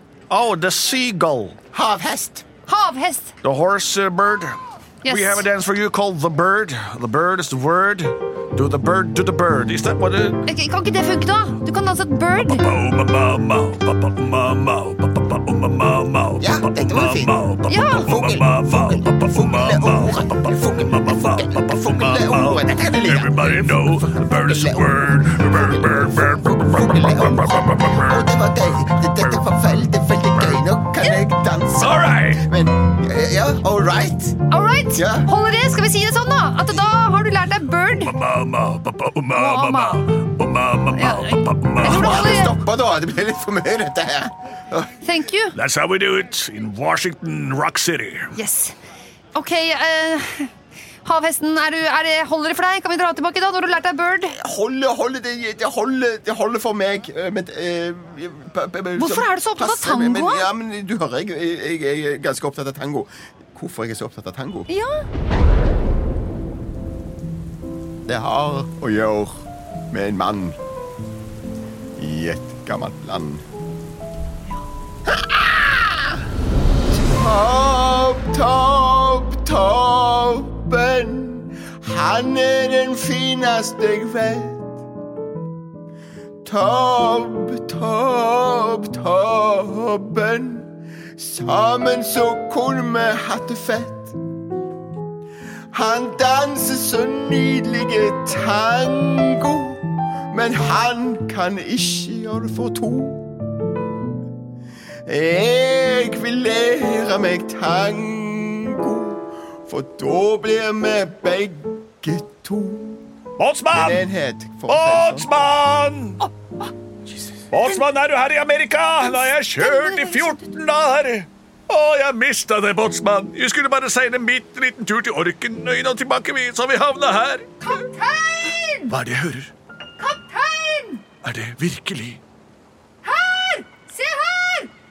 Oh, the seagull. Havhest. Havhest. The horse uh, bird. Yes. We have a dance for you called the bird. The bird is the word. Do the bird, do the bird. Is that what it... Ok, Kan ikke det funke, da? Du kan danse et bird. Ba-ba-ba-ba, ba-ba-ba-ba, ba-ba-ba-ba. Ja, dette var fint. Ja. Fugl, fugl, fugleordet. Fugl, fugl, fugleordet. Dette kan du lide. Og det var deg. Dette var veldig, veldig gøy. Nå kan jeg danse. Men, eh, ja, all right. All right. Ja. Holder det? Skal vi si det sånn, da? At da har du lært deg bird? Ja, jeg tror det Det holder. stopper da. Det blir litt for mye, dette her. Thank you. That's how we do it in Washington, Rock City. Yes. Ok, eh, havhesten, er du, er det, holder det for deg? Kan vi dra tilbake da, når du har lært deg bird? Holder, holder, det, det holder, det holder for meg. eh, Men, eh, p- p- p- Hvorfor er du så opptatt av passe- men- men- tango, da? Ja, men du hører, jeg, jeg, jeg er ganske opptatt av tango. Hvorfor jeg er så opptatt av tango? Ja. Det har å gjøre med en mann i et gammelt land. Topp, topp, toppen. Han er den fineste jeg vet. Topp, topp, toppen. Sammen så kunne vi hatt det fett. Han danser så nydelige tango, men han kan ikke gjøre det for to. Jeg vil lære meg tango, for da blir vi begge to en Båtsmann! enhet. For å si det sånn. Båtsmann! Båtsmann, er du her i Amerika? Nå har jeg kjørt i 14 dager. Å, jeg mista det, båtsmann. Vi skulle bare seile en bitte liten tur til Orkenøyene og tilbake, vi, så vi havna her. Kaptein! Hva er det jeg hører? Kaptein! Er det virkelig? Her! Se her!